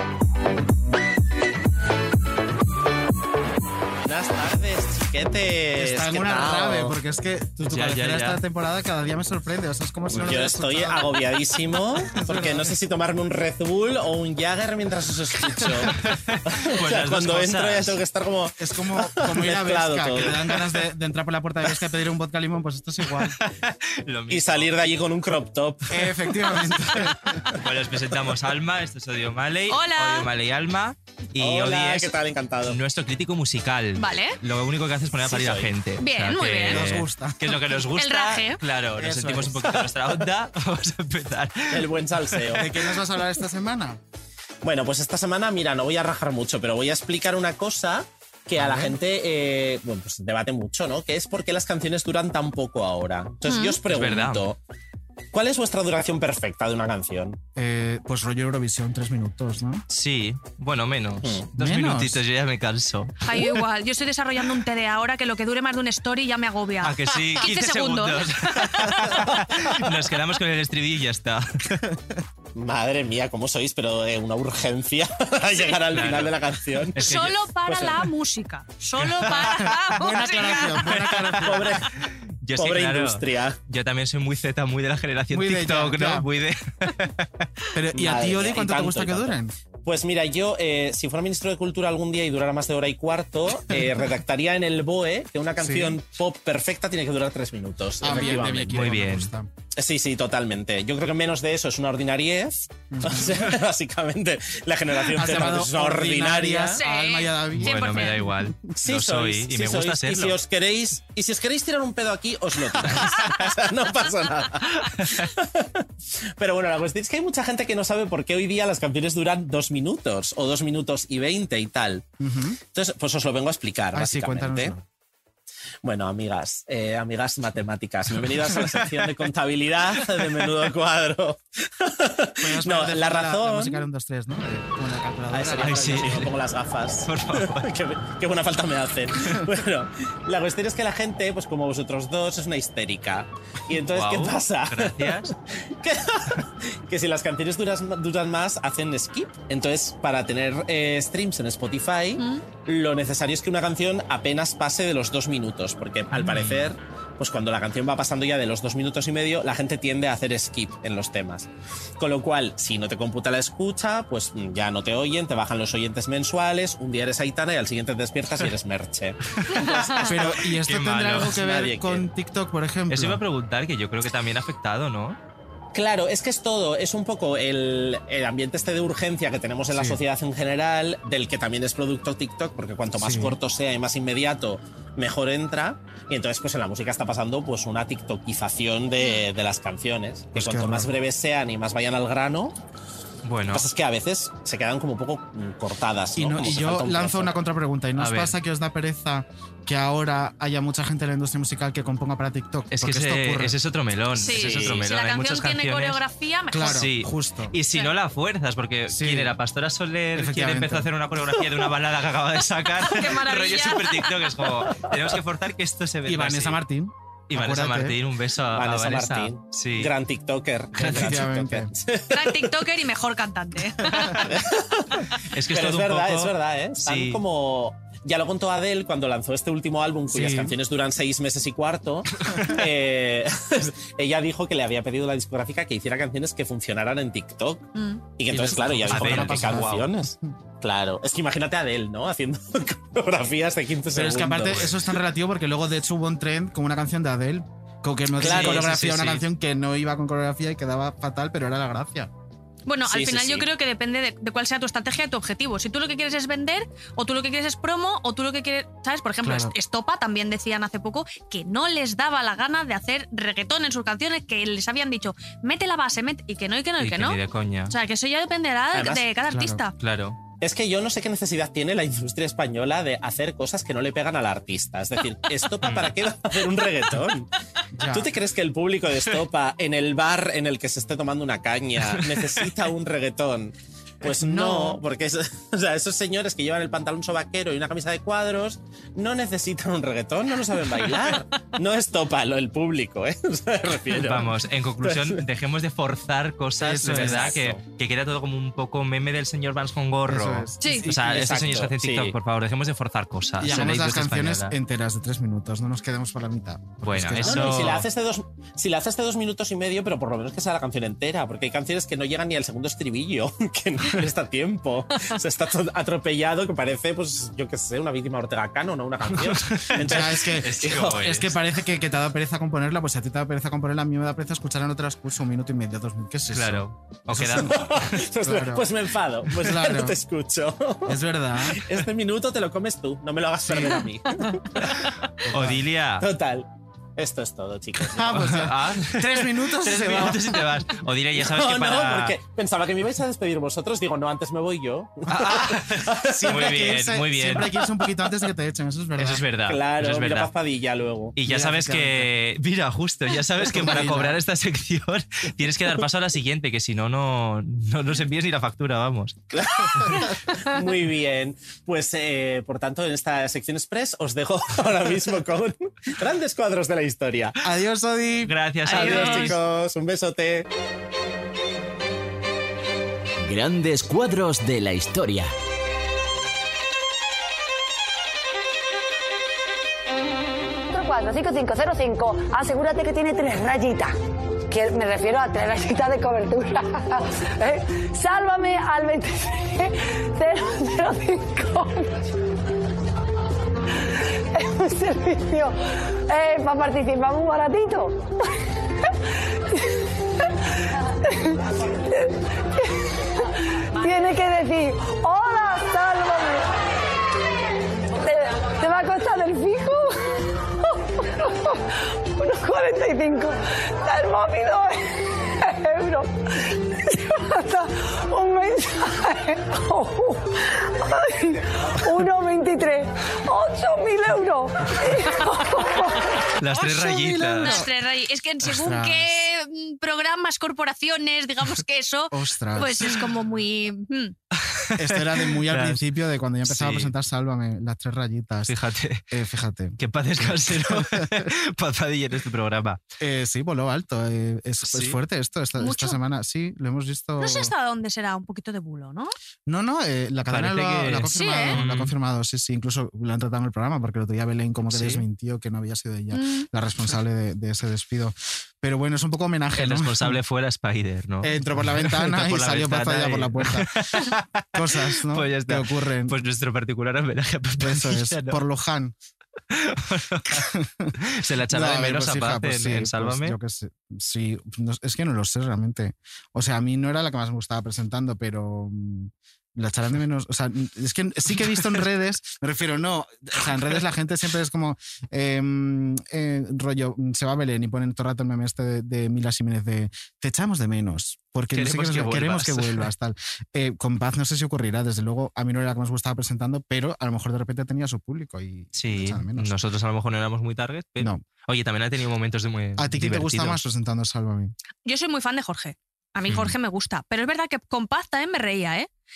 Buenas tardes, chiquetes. Tengo una rave, porque es que tu, tu Ya, ya, cabecera ya. esta temporada cada día me sorprende. O sea, es como si no lo Yo hubiera estoy escuchado. agobiadísimo porque no sé si tomarme un Red Bull o un Jagger mientras os escucho. O sea, las dos cuando entro ya cosas. tengo que estar como. Es como, como ir a Mezclado Vesca, todo. que te dan ganas de, de entrar por la puerta de Vesca y pedir un vodka limón, pues esto es igual. Y salir de allí con un crop top. Efectivamente. Bueno, os presentamos Alma, esto es Odio Maley. Hola. Odio Maley Alma. Y Hola, Odi es ¿qué tal? Encantado. nuestro crítico musical. Vale. Lo único que hace es poner a Sí parir a soy. gente. Bien, muy que- bien. Nos gusta. Que es lo que nos gusta. raje. Claro, nos Eso sentimos es. un poquito en nuestra onda. Vamos a empezar. El buen salseo. ¿De qué nos vas a hablar esta semana? Bueno, pues esta semana, mira, no voy a rajar mucho, pero voy a explicar una cosa que a la gente, eh, bueno, pues debate mucho, ¿no? Que es por qué las canciones duran tan poco ahora. Entonces yo os Mm. verdad. pregunto, ¿cuál es vuestra duración perfecta de una canción? Eh, pues rollo Eurovisión, tres minutos, ¿no? Sí, bueno, menos. Mm. Dos Menos. minutitos, yo ya me canso. Ay, yo igual. Yo estoy desarrollando un TD ahora que lo que dure más de un story ya me agobia. Ah, que sí, 15 segundos. Nos quedamos con el estribillo y ya está. Madre mía, cómo sois, pero eh, una urgencia para llegar al Claro. final de la canción. Es que Solo para pues, la música. Solo para la Buena aclaración, música. buena aclaración. Pobre, Yo sí, pobre claro, industria. Yo también soy muy Z, muy de la generación Muy de TikTok, ya, ya. ¿no? Muy de. Pero, ¿y a Madre ti, mía, Ori, y cuánto te tanto, gusta y que tanto. duren? Pues mira, yo, eh, si fuera ministro de Cultura algún día y durara más de hora y cuarto, eh, redactaría en el BOE que una canción pop perfecta tiene que durar tres minutos. Ah, bien, de efectivamente. Becky, Muy me bien. gusta. Sí, sí, totalmente. Yo creo que menos de eso es una ordinariez. O sea, básicamente, la generación Has Z llamado pues, es una ordinaria. ordinaria a Alma y a David. Sí. Bueno, me da igual. Sí Lo soy sois, y sí me gusta sois. Y serlo. si, os queréis, y si os queréis tirar un pedo aquí, os lo tiráis. o sea, no pasa nada. Pero bueno, la cuestión es que hay mucha gente que no sabe por qué hoy día las canciones duran dos minutos o dos minutos y veinte y tal. Ujú. Entonces, pues os lo vengo a explicar, Ah, sí, básicamente. cuéntanos. Bueno, amigas, eh, amigas matemáticas, bienvenidas a la sección de contabilidad de menudo cuadro. Podemos No, poner de fondo La la razón- Ah, música era un, dos, tres, ¿no? Eh, Como la calculadora. Ay, sería Ay, sí. maravilloso, me pongo las gafas. Por favor. qué, qué buena falta me hacen. Bueno, la cuestión es que la gente, pues como vosotros dos, es una histérica. Y entonces, Guau, ¿qué pasa? Gracias. que, que si las canciones duran, duran más, hacen skip. Entonces, para tener eh, streams en Spotify, lo necesario es que una canción apenas pase de los dos minutos, porque al parecer, pues cuando la canción va pasando ya de los dos minutos y medio, la gente tiende a hacer skip en los temas. Con lo cual, si no te computa la escucha, pues mm, ya no te oyen, te bajan los oyentes mensuales, un día eres Aitana y al siguiente te despiertas y eres Merche. Pero, ¿y esto Qué tendrá malo. algo que ver Nadie con TikTok, por ejemplo? Eso iba a preguntar, que yo creo que también ha afectado, ¿no? Claro, es que es todo, es un poco el, el ambiente este de urgencia que tenemos en la Sí. sociedad en general, del que también es producto TikTok, porque cuanto más Sí. corto sea y más inmediato, mejor entra. Y entonces, pues en la música está pasando pues una TikTokización Mm. de, de las canciones. Que Pues qué cuanto más horror. breves sean y más vayan al grano, Bueno. lo que pasa es que a veces se quedan como un poco mm, cortadas. Y, ¿no? no- Como y que yo falta un lanzo trozo. una contrapregunta. ¿Y no A os ver. pasa que os da pereza que ahora haya mucha gente en la industria musical que componga para TikTok? Es que Porque esto ese, ocurre. ese es otro melón. Sí. ese es otro melón. Si la Hay muchas canción tiene canciones. coreografía, mejor. Claro, Sí. justo. Y si no la fuerzas, porque Sí. ¿quién era? Pastora Soler, quien Efectivamente. empezó a hacer una coreografía de una balada que acaba de sacar. ¡Qué maravilla! Rollo super TikTok, es como, tenemos que forzar que esto se vea. Y Vanessa Martín. Y Vanessa acuérdate. Martín, un beso a a Vanessa Vanessa. Martín. Sí. Gran TikToker. gran Efectivamente. TikToker. Gran TikToker y mejor cantante. Es que es Pero es todo verdad, un poco... es verdad, ¿eh? Están Sí. como. Ya lo contó Adele cuando lanzó este último álbum, cuyas Sí. canciones duran seis meses y cuarto. eh, ella dijo que le había pedido a la discográfica que hiciera canciones que funcionaran en TikTok. Mm. Y que entonces, les- claro, ya dijo Adele, que no que hacía guau. canciones. Claro. Es que imagínate a Adele, ¿no? Haciendo coreografías de 15 Pero segundos. es que aparte pues. eso es tan relativo porque luego de hecho hubo un trend con una canción de Adele. Con que no tenía Claro, coreografía, sí, sí, una sí. canción que no iba con coreografía y quedaba fatal, pero era la gracia. Bueno, Sí, al sí, final yo sí. creo que depende de, de cuál sea tu estrategia y tu objetivo. Si tú lo que quieres es vender, o tú lo que quieres es promo, o tú lo que quieres. ¿Sabes? Por ejemplo, Claro. Estopa también decían hace poco que no les daba la gana de hacer reggaetón en sus canciones, que les habían dicho, mete la base, mete. Y que no, y que no, y, Y que, que no. ni de coña. O sea, que eso ya dependerá de- Además, de cada claro. artista. Claro. Es que yo no sé qué necesidad tiene la industria española de hacer cosas que no le pegan al artista. Es decir, ¿estopa para qué va a hacer un reggaetón? Ya. ¿Tú te crees que el público de Estopa, en el bar en el que se esté tomando una caña, necesita un reggaetón? Pues no, porque es- o sea, esos señores que llevan el pantalón sobaquero y una camisa de cuadros no necesitan un reggaetón, no lo saben bailar. No es tópalo el público, ¿eh? O sea, me refiero. Vamos, en conclusión, dejemos de forzar cosas, Eso de verdad, es. que, que queda todo como un poco meme del señor Vans con gorro. Eso es. Sí. O sea, este Exacto, señor que hace TikTok, sí. por favor, dejemos de forzar cosas. Y La hagamos las industria canciones Ah, española. enteras de tres minutos, no nos quedemos por la mitad. porque Bueno, es que- eso- No, no, y si la, haces de dos, si la haces de dos minutos y medio, pero por lo menos que sea la canción entera, porque hay canciones que no llegan ni al segundo estribillo, que no está tiempo. O sea, está todo atropellado que parece, pues, yo qué sé, una víctima de Ortega Cano, no una canción. O sea, Entonces, es que, Es que pues. hijo, como es eres. que parece que, que te ha dado pereza componerla, pues si a ti te da pereza componerla, a mí me da pereza escuchar en otras curso un minuto y medio, dos minutos. ¿Qué es eso? Claro. O queda- pues, Claro. pues me enfado, pues Claro. no te escucho. Es verdad. Este minuto te lo comes tú, no me lo hagas perder a mí. Odilia. Total. Esto es todo, chicos. Ah, pues ya. Ah, Tres minutos y tres se va. minutos y te vas. Odilia, ya sabes no, que para. no, porque pensaba que me ibais a despedir vosotros. Digo, no, antes me voy yo. Muy Siempre hay que bien, irse- muy bien. Siempre hay que irse un poquito antes de que te echen, eso es verdad. Eso es verdad. claro, eso es mira verdad. Paz Padilla luego. Y ya Mira, sabes que, mira, justo, ya sabes que para Mira. cobrar esta sección tienes que dar paso a la siguiente, que si no, no no nos envíes ni la factura, vamos. Muy bien. Pues, eh, por tanto, en esta sección express os dejo ahora mismo con grandes cuadros de la historia. Adiós, Odi. Gracias, Adiós, Adi. chicos. Un besote. Grandes cuadros de la historia. Asegúrate que tiene tres rayitas. Que me refiero a tres rayitas de cobertura. ¿Eh? Sálvame al 23005. Es un servicio eh, para participar muy baratito. Tiene que decir, hola, sálvame. Eh, Te, te va a costar el fijo. Unos 45. Termópido euros. Hasta un mensaje. 1,23. 8.000 euros. Las tres Las rayitas. tres rayas. Es que según Ostras. qué mm, programas, corporaciones, digamos que eso, Ostras. pues es como muy... mm. Esto era de muy al Ostras. principio de cuando yo empezaba Sí. a presentar Sálvame, las tres rayitas. Fíjate, Eh, fíjate. que paz descanse, ¿no? Paz Padilla en este programa. Eh, sí, voló alto. eh, es, es Sí. fuerte esto, esta, esta Mucho. semana. Sí, lo hemos visto. No sé hasta dónde será un poquito de bulo, ¿no? No, no, eh, la cadena Parece lo ha, que- lo ha Sí, confirmado, ¿eh? lo ha confirmado, sí, sí. Incluso lo han tratado en el programa porque el otro día Belén como que Sí. desmintió que no había sido ella Mm. la responsable de, de ese despido. Pero bueno, es un poco homenaje. El ¿no? responsable fue la Spider, ¿no? Entró por la ventana Entró por y la salió para ventana allá por y- la puerta. Cosas, ¿no? Pues ya está. Que ocurren. Pues nuestro particular homenaje a Paz Eso es, Padilla, ¿no? por Luján. Se la echará No, de a ver, menos pues, a hija, Paz pues, en, sí, en pues, Sálvame. yo qué sé. Sí, no- es que no lo sé realmente. O sea, a mí no era la que más me gustaba presentando, pero mm, la echarán de menos. O sea, mm, es que sí que he visto en redes, me refiero, no. O sea, en redes la gente siempre es como, em, eh, rollo, mm, se va a Belén y ponen todo el rato el meme este de, de Mila Jiménez de te echamos de menos, porque no sé Queremos qué, que queremos que vuelvas". vuelvas, tal. Eh, con Paz no sé si ocurrirá, desde luego, a mí no era la que más me gustaba presentando, pero a lo mejor de repente tenía su público y la Sí, echan de menos. nosotros a lo mejor no éramos muy target, pero. No. Oye, también ha tenido momentos de muy. ¿A ti qué te gusta divertidos. más presentando Sálvame? Yo soy muy fan de Jorge. A mí Mm. Jorge me gusta. Pero es verdad que con Paz también me reía, ¿eh?